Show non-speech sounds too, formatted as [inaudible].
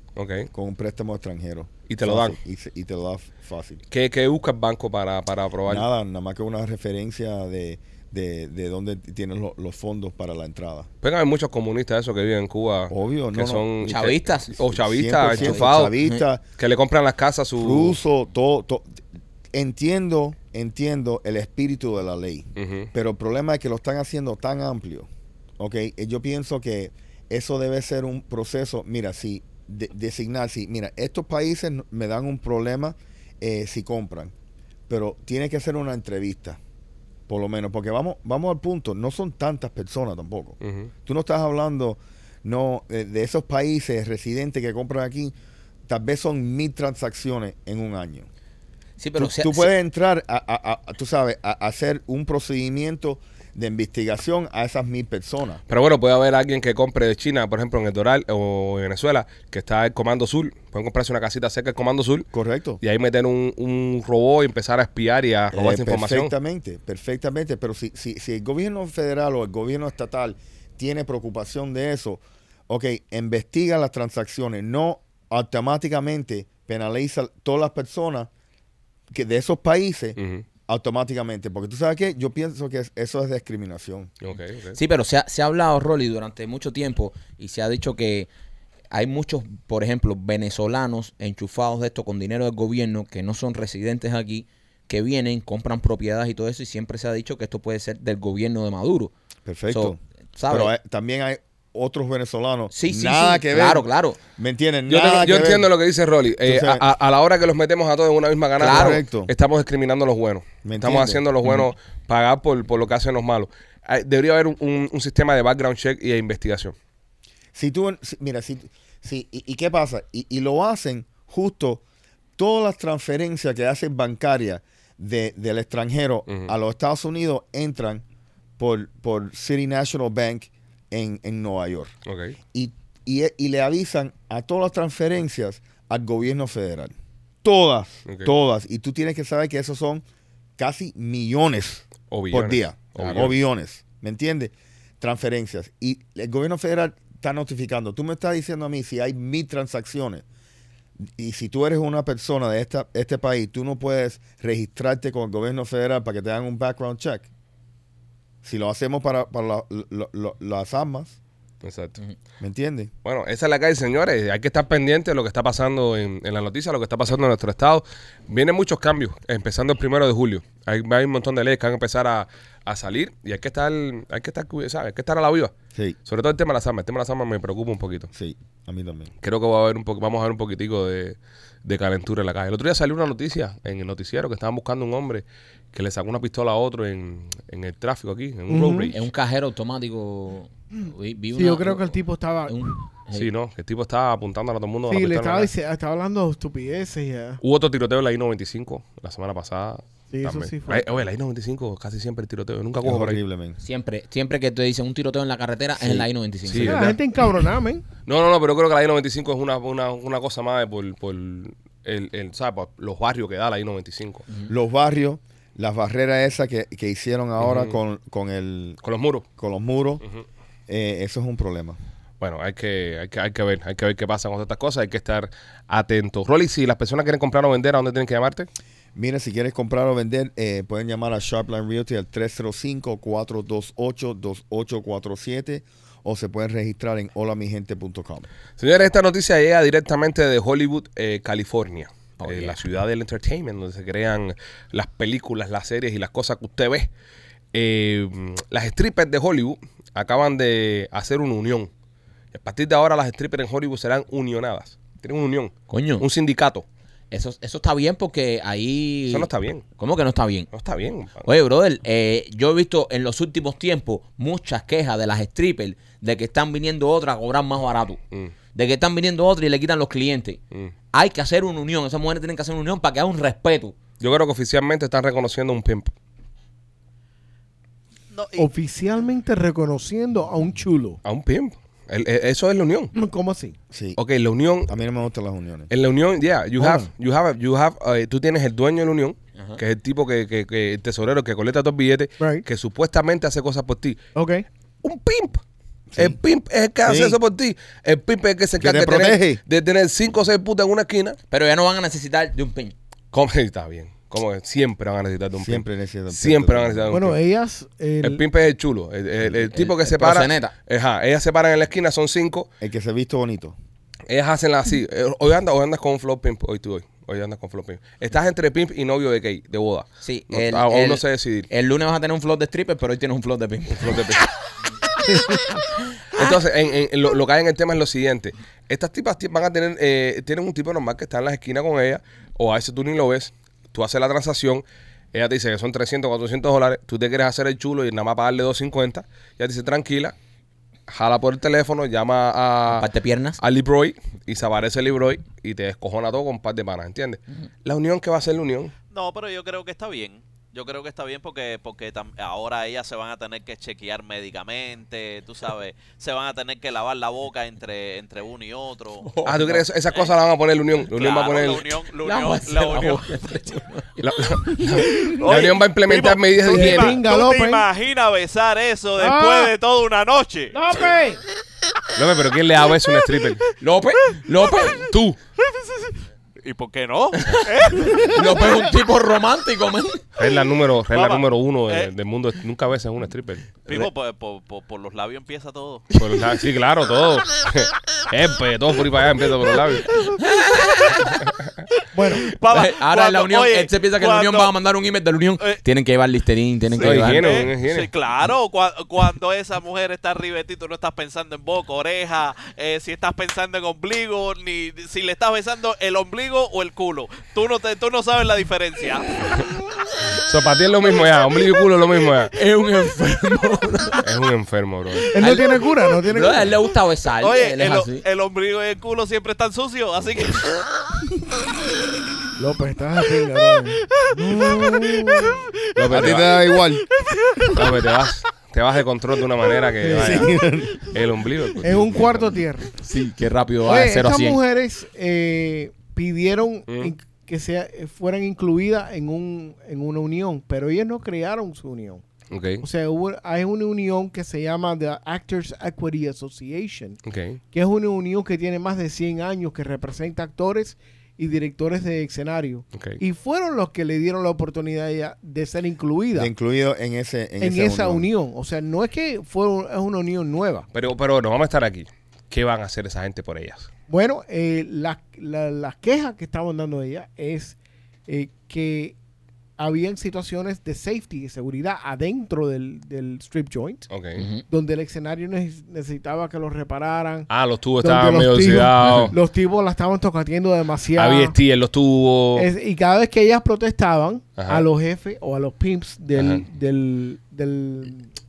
Ok. con un préstamo extranjero. Y te lo dan. Fácil, Y, se- y te lo dan fácil. ¿Qué, qué busca el banco para, para aprobar? Nada, nada más que una referencia de, de, de dónde tienen lo- los fondos para la entrada. Pegan Pues, hay muchos comunistas esos que viven en Cuba. Obvio, que Oh, no, no. son Chavistas. o chavistas, 100% enchufados. Chavista, Que le compran las casas a su. ruso, todo, todo. Entiendo, entiendo el espíritu de la ley, Ujú. pero el problema es que lo están haciendo tan amplio. ¿ok? Eh, Yo pienso que eso debe ser un proceso, mira, si de- designar, si, mira, estos países no- me dan un problema eh, si compran, pero tiene que ser una entrevista, por lo menos, porque vamos, vamos al punto, no son tantas personas tampoco. Ujú. Tú no estás hablando no eh, de, de esos países residentes que compran aquí, tal vez son mil transacciones en un año. Sí, pero tú, se- tú se- puedes entrar, a, a- a- tú sabes, a, a hacer un procedimiento de investigación a esas mil personas. Pero bueno, puede haber alguien que compre de China, por ejemplo, en el Doral o en Venezuela, que está el Comando Sur. Pueden comprarse una casita cerca del Comando Sur Correcto. y ahí meter un, un robot y empezar a espiar y a robar Eh, esa información. Perfectamente, perfectamente. Pero si, si, si el gobierno federal o el gobierno estatal tiene preocupación de eso, ok, investiga las transacciones, no automáticamente penaliza todas las personas que de esos países Ujú. automáticamente. Porque tú sabes que yo pienso que es- eso es discriminación. Ok, ok. Sí, pero se ha, se ha hablado, Rolly, durante mucho tiempo y se ha dicho que hay muchos, por ejemplo, venezolanos enchufados de esto con dinero del gobierno que no son residentes aquí, que vienen, compran propiedades y todo eso y siempre se ha dicho que esto puede ser del gobierno de Maduro. Perfecto. So, ¿sabes? Pero eh, también hay otros venezolanos. Sí, sí, nada sí, que ver. claro, claro. ¿Me entienden? Yo, Nada tengo- yo que ver. entiendo lo que dice Rolly. Eh, Entonces- a, a- a la hora que los metemos a todos en una misma canasta, Claro. Correcto. estamos discriminando a los buenos. Estamos ¿Me entiendes? haciendo a los buenos pagar por, por lo que hacen los malos. Ay, Debería haber un, un- un sistema de background check y de investigación. Si tú, si- mira, si, si y, y qué pasa? Y, y lo hacen justo todas las transferencias que hacen bancarias de, del extranjero Ujú. a los Estados Unidos entran por, por City National Bank en, en Nueva York. Ok. Y, y, y le avisan a todas las transferencias al gobierno federal. Todas, Ok. todas. Y tú tienes que saber que esos son casi millones O por billones. día. O O billones. billones. ¿Me entiendes? Transferencias. Y el gobierno federal está notificando. Tú me estás diciendo a mí si hay mil transacciones. Y si tú eres una persona de esta, este país, tú no puedes registrarte con el gobierno federal para que te hagan un background check. Si lo hacemos para, para la- lo- lo- las armas, Exacto. ¿me entiendes? Bueno, esa es la calle, señores. Hay que estar pendiente de lo que está pasando en, en la noticia, lo que está pasando en nuestro estado. Vienen muchos cambios, empezando el primero de julio. Hay, hay un montón de leyes que van a empezar a, a salir y hay que estar, hay que estar, cuida- ¿sabes? Hay que estar a la viva. Sí, Sobre todo el tema de las armas. El tema de las armas me preocupa un poquito. sí, a mí también. Creo que va a haber un poco, vamos a ver un poquitico de, de calentura en la calle. El otro día salió una noticia en el noticiero que estaban buscando un hombre que le sacó una pistola a otro en, en el tráfico aquí, en un road rage. Es un cajero automático. Vi- vi Sí, una- yo creo que el tipo estaba. un- Sí, ¿no? Que el tipo estaba apuntando a todo el mundo. con la Sí, le pistola en la estaba, cara. dice- estaba hablando de estupideces ya. Hubo otro tiroteo en la I-95 la semana pasada. Sí, eso también. sí fue. La- oye, la I-95 casi siempre el tiroteo. Nunca Es cojo por ahí. horrible, man. Siempre, siempre que te dicen un tiroteo en la carretera es en la I-95. Sí, Sí, la ¿verdad? gente encabronada, men. No, no, no, pero creo que la I-95 es una, una, una cosa más de por, por el, el- ¿sabes? por los barrios que da la I-95. Mm. Los barrios, las barreras esas que, que hicieron ahora Ujú. con, con, el, Con los muros. con los muros, Ujú. eh, eso es un problema. Bueno, hay que, hay, que, hay que ver, hay que ver qué pasa con todas estas cosas, hay que estar atentos. Rolly, si las personas quieren comprar o vender, ¿a dónde tienen que llamarte? Mira, si quieres comprar o vender, eh, pueden llamar a Sharpline Realty al 305-428-2847 o se pueden registrar en holamigente.com. Señores, esta noticia llega directamente de Hollywood, eh, California. Oh, eh, yeah. La ciudad del entertainment, donde se crean las películas, las series y las cosas que usted ve. Eh, las strippers de Hollywood acaban de hacer una unión. A partir de ahora las strippers en Hollywood serán unionadas. Tienen una unión, Coño, un sindicato. eso, eso está bien porque ahí... Eso no está bien. ¿Cómo que no está bien? No está bien. compadre. Oye, brother, eh, yo he visto en los últimos tiempos muchas quejas de las strippers de que están viniendo otras a cobrar más barato. Mm, De que están viniendo otras y le quitan los clientes. mm. Hay que hacer una unión. Esas mujeres tienen que hacer una unión para que haya un respeto. Yo creo que oficialmente están reconociendo un pimp. No, y- Oficialmente reconociendo a un chulo. A un pimp. El- el- eso es la unión. ¿Cómo así? Sí. Ok, Eh. la unión A mí no me gustan las uniones. En la unión, yeah, you Hola. have, you have, you have, eh, tú tienes el dueño de la unión, Ajá. que es el tipo que, que, que- el tesorero que colecta tus billetes, Right. que supuestamente hace cosas por ti. Ok. Un pimp. El pimp es el que hace Sí. eso por ti. El pimp es el que se Que encarga te de tener, protege. de tener cinco o seis putas en una esquina. Pero ya no van a necesitar de un pin. ¿Cómo [laughs] está bien? Como que siempre van a necesitar de un Siempre pimp. necesitan un pimp. Siempre van a necesitar de un Bueno, pimp. ellas. el- El pimp es el chulo, el, el- el tipo que el se para. proxeneta. Ajá, ellas se paran en la esquina, son cinco. El que se viste bonito. Ellas hacen la así. eh, Hoy andas, hoy andas con Flow Pimp, hoy tú hoy. Hoy andas con Flow Pimp. Estás entre Pimp y novio de gay, de boda. Sí, No, ah, el- aún el- no sé decidir. El lunes vas a tener un flot de strippers, pero hoy tienes un flot de pin. Flow de [laughs] Pimp. Ah. Entonces, en- en- en lo, lo que hay en el tema es lo siguiente. Estas tipas ti- van a tener, eh, tienen un tipo normal que está en las esquinas con ella, o a veces tú ni lo ves, tú haces la transacción, ella te dice que son 300, 400 dólares, tú te quieres hacer el chulo y nada más pagarle 250, ella te dice tranquila, jala por el teléfono, llama a... Ah. Parte piernas. al Libroy y se aparece el Libroy y te descojona todo con un par de panas, ¿entiendes? La unión que va a ser la unión. No, pero yo creo que está bien. Yo creo que está bien porque porque tam- ahora ellas se van a tener que chequear médicamente, tú sabes, se van a tener que lavar la boca entre entre uno y otro. Ah, ¿tú crees? Esas cosas las van a poner la Unión. La Unión va a Oh, poner... Claro, la unión, la La unión, voz- la la unión. voz. la- la- [laughs] la Unión va a implementar medidas de tú te higiene. imaginas- Venga, ¿Tú te López. imaginas besar eso Ah. después de toda una noche? ¡López! López, pero ¿quién le da beso a un stripper? López, López, [laughs] Tú. ¿Y por qué no? López es un tipo romántico, man. Es la número, es la Papá, número uno de- eh. del mundo. Nunca besas a un stripper. Primo, por, pues, por- por- por los labios empieza todo. Por los labios. Sí, claro, todo. [laughs] Epe, todo por ahí para allá empieza por los labios. Bueno, Papá, Eh, Ahora en la Ah, cuando- Unión, oye, él se piensa que la cuando- Unión va a mandar un email de la Unión. Eh, tienen que llevar Listerine, tienen No, que llevar... higiene. Eh, es higiene. Sí, claro. cua- cuando esa mujer está arriba de ti, tú no estás pensando en boca, oreja, eh, si estás pensando en ombligo, ni si le estás besando el ombligo o el culo. Tú no, te, tú no sabes la diferencia. So, para ti es lo mismo ya. Ombligo y culo es lo mismo ya. Es un enfermo. Es un enfermo, bro. él no tiene cura, no tiene Bro, a cura. él le gusta besar. Oye, él es el, o- así. el ombligo y el culo siempre están sucios, así que... López, estás así, [laughs] cabrón. López, A ti te te vas, da igual. López, te vas. Te vas de control de una manera que vaya. el ombligo. el culo. Es un cuarto tierra. Sí, qué rápido va de Oye, 0 a estas 100. mujeres eh, pidieron Mm. in- que sea, eh, fueran incluidas en, un, en una unión, pero ellas no crearon su unión. Ok, O sea, hubo- hay una unión que se llama The Actors Equity Association, ok. que es una unión que tiene más de 100 años, que representa actores y directores de escenario. Ok. Y fueron los que le dieron la oportunidad a ella de ser incluida De incluido en ese en, en ese esa unión. O sea, no es que fue un- es una unión nueva. Pero, pero no vamos a estar aquí. ¿Qué van a hacer esa gente por ellas? Bueno, eh, las la- las quejas que estaban dando ella es eh, que habían situaciones de safety, de seguridad adentro del, del strip joint, Ok. donde el escenario neces- necesitaba que los repararan. Ah, los tubos donde estaban medio los, oxidados. tipos, [laughs] los tipos la estaban tocatiendo demasiado. Había estía en los tubos. Es- y cada vez que ellas protestaban Ajá. a los jefes o a los pimps Ajá. del, del, del